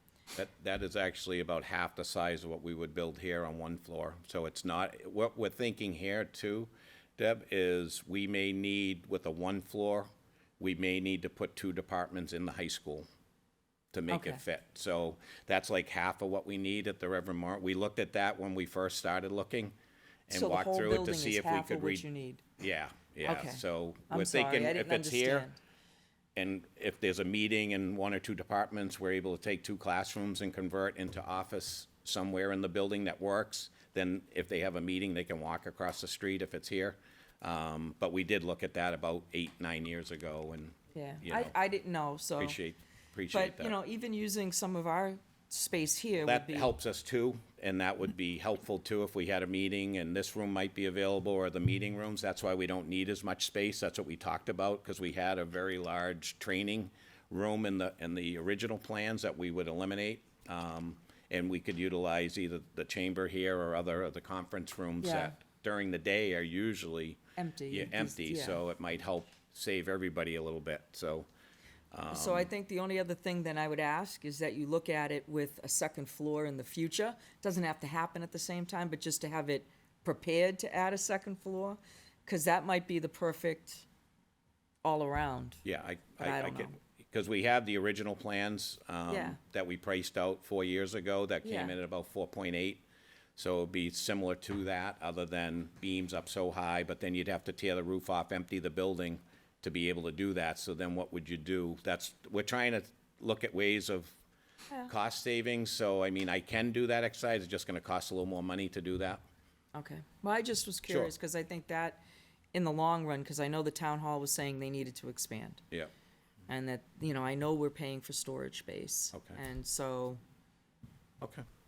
That, that is actually about half the size of what we would build here on one floor. So it's not, what we're thinking here too, Deb, is we may need, with a one floor, we may need to put two departments in the high school to make Okay. it fit. So that's like half of what we need at the Reverend Mar. We looked at that when we first started looking and so the walked whole through it to building see is if we half could of what read. you need. Yeah, yeah. Okay. So I'm we're thinking sorry, I if didn't it's here, understand. and if there's a meeting in one or two departments, we're able to take two classrooms and convert into office somewhere in the building that works, then if they have a meeting, they can walk across the street if it's here. Um, but we did look at that about eight, nine years ago and, you Yeah, know, I, I didn't know, so. appreciate, appreciate But, you that. know, even using some of our space here would That be. helps us too, and that would be helpful too if we had a meeting and this room might be available or the meeting rooms. That's why we don't need as much space. That's what we talked about, because we had a very large training room in the, in the original plans that we would eliminate. Um, and we could utilize either the chamber here or other of the conference rooms Yeah. that during the day are usually. Empty, Yeah, these- empty, yeah. so it might help save everybody a little bit, so. So Um, I think the only other thing then I would ask is that you look at it with a second floor in the future. Doesn't have to happen at the same time, but just to have it prepared to add a second floor, because that might be the perfect all-around. Yeah, I, But I I, I don't get, know. because we have the original plans, Yeah. um, that we priced out four years ago that came Yeah. in at about four point eight. So it'd be similar to that, other than beams up so high, but then you'd have to tear the roof off, empty the building to be able to do that. So then what would you do? That's, we're trying to look at ways of cost savings, so I mean, I can do that exercise, it's just gonna cost a little more money to do that. Okay. Well, I just was Sure. curious, because I think that, in the long run, because I know the town hall was saying they needed to expand. Yeah. And that, you know, I know we're paying for storage space. Okay. And so, Okay.